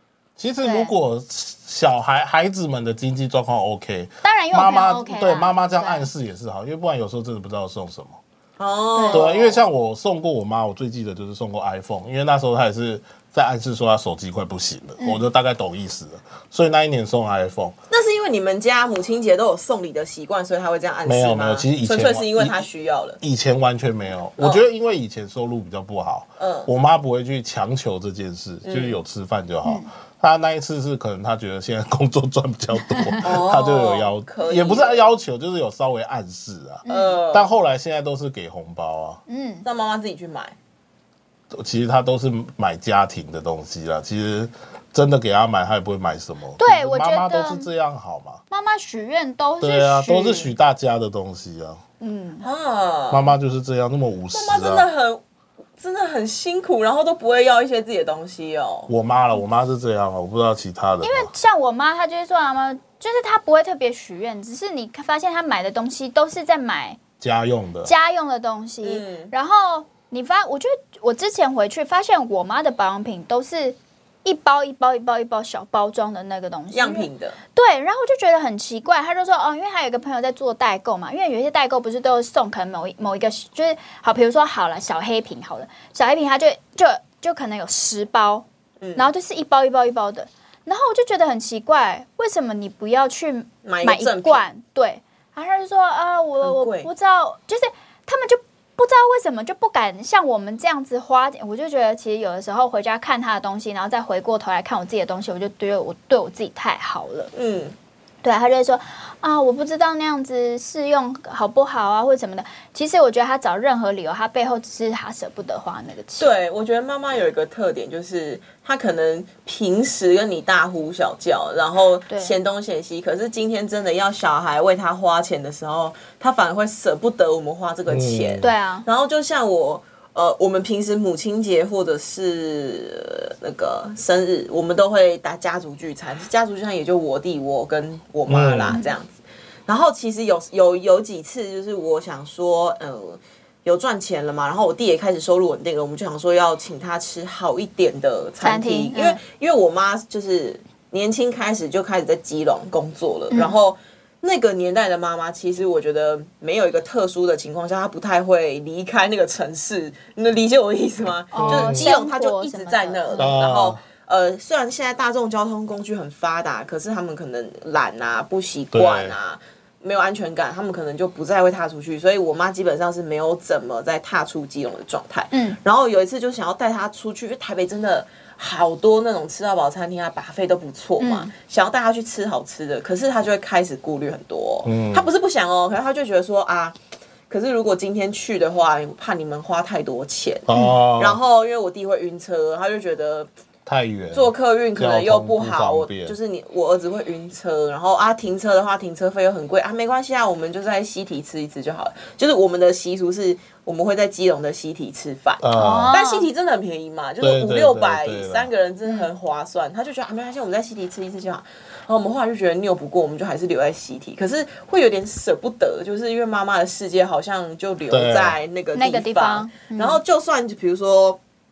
其实对如果小孩孩子们的经济状况 OK，当然因为我妈朋友妈 OK 啦啊对妈妈这样对暗示也是好，因为不然有时候真的不知道送什么。哦，对啊，因为像我送过我妈，我最记得就是送过 iPhone，因为那时候她也是嗯在暗示说她手机快不行了，我就大概懂意思了，所以那一年送 iPhone。那是因为你们家母亲节都有送礼的习惯，所以他会这样暗示吗？没有没有其实以前纯粹是因为他需要了。以前完全没有，我觉得因为以前收入比较不好，哦嗯我妈不会去强求这件事，就是有吃饭就嗯好。她那一次是可能她觉得现在工作赚比较多，她就有哦可要，以也不是要求，就是有稍微暗示啊。呃，但后来现在都是给红包啊，嗯，让妈妈自己去买。其实她都是买家庭的东西啦。其实真的给她买，她也不会买什么。对就是我觉妈妈得都是这样好嘛。妈妈许愿都是对啊，都是许，大家的东西啊。嗯，啊，妈妈就是这样，那么无私妈妈真的啊。很真的很辛苦，然后都不会要一些自己的东西哦。我妈了，我妈是这样啊，我不知道其他的。因为像我妈她就是说妈妈，就是她不会特别许愿，只是你发现她买的东西都是在买家用的，家用的东西，嗯然后你发，我觉得我之前回去发现我妈的保养品都是。一包一包一包一包小包装的那个东西，样品的，对，然后我就觉得很奇怪，他就说哦，因为还有一个朋友在做代购嘛，因为有一些代购不是都送可能某一某一个就是好，比如说好了小黑瓶好了，小黑瓶它就就就可能有十包，嗯然后就是一包一包一包的，然后我就觉得很奇怪，为什么你不要去买一个买一正品罐？对，然后他就说啊，我很我贵不知道，就是他们就。不知道为什么就不敢像我们这样子花，我就觉得其实有的时候回家看他的东西，然后再回过头来看我自己的东西，我就觉得我对我自己太好了。嗯，对，他就会说啊，我不知道那样子试用好不好啊，或者什么的。其实我觉得他找任何理由，他背后只是他舍不得花那个钱。，对，我觉得妈妈有一个特点，就是她可能平时跟你大呼小叫，然后对嫌东嫌西，可是今天真的要小孩为她花钱的时候，她反而会舍不得我们花这个钱。嗯对啊，然后就像我，呃，我们平时母亲节或者是、呃那个生日，我们都会打家族聚餐，家族聚餐也就我弟、我跟我妈啦、嗯这样子。然后其实有有有几次，就是我想说，呃，有赚钱了嘛，然后我弟也开始收入稳定了，我们就想说要请他吃好一点的餐餐厅厅，因为、嗯因为我妈就是年轻开始就开始在基隆工作了，嗯然后。那个年代的妈妈，其实我觉得没有一个特殊的情况下，她不太会离开那个城市。你能理解我的意思吗？哦就是基隆，她就一直在那儿，生活什么的然后啊。呃，虽然现在大众交通工具很发达，可是他们可能懒啊、不习惯啊、没有安全感，他们可能就不再会踏出去。所以我妈基本上是没有怎么在踏出基隆的状态。嗯，然后有一次就想要带他出去，因为台北真的好多那种吃到饱餐厅啊，把费都不错嘛，嗯想要带他去吃好吃的，可是他就会开始顾虑很多、嗯他不是不想哦，可是他就觉得说啊，可是如果今天去的话，怕你们花太多钱。哦，嗯然后因为我弟会晕车，他就觉得太远，坐客运可能又不交好，通不我方便就是你我儿子会晕车，然后啊停车的话停车费又很贵啊，没关系啊，我们就在西堤吃一吃就好了。就是我们的习俗是，我们会在基隆的西堤吃饭。啊但西提真的很便宜嘛，就是对五对六百对对三个人真的很划算。他就觉得啊，没关系，我们在西提吃一次就好。然后我们后来就觉得拗不过，我们就还是留在西提，可是会有点舍不得，就是因为妈妈的世界好像就留对在那个那个地方嗯然后就算比如说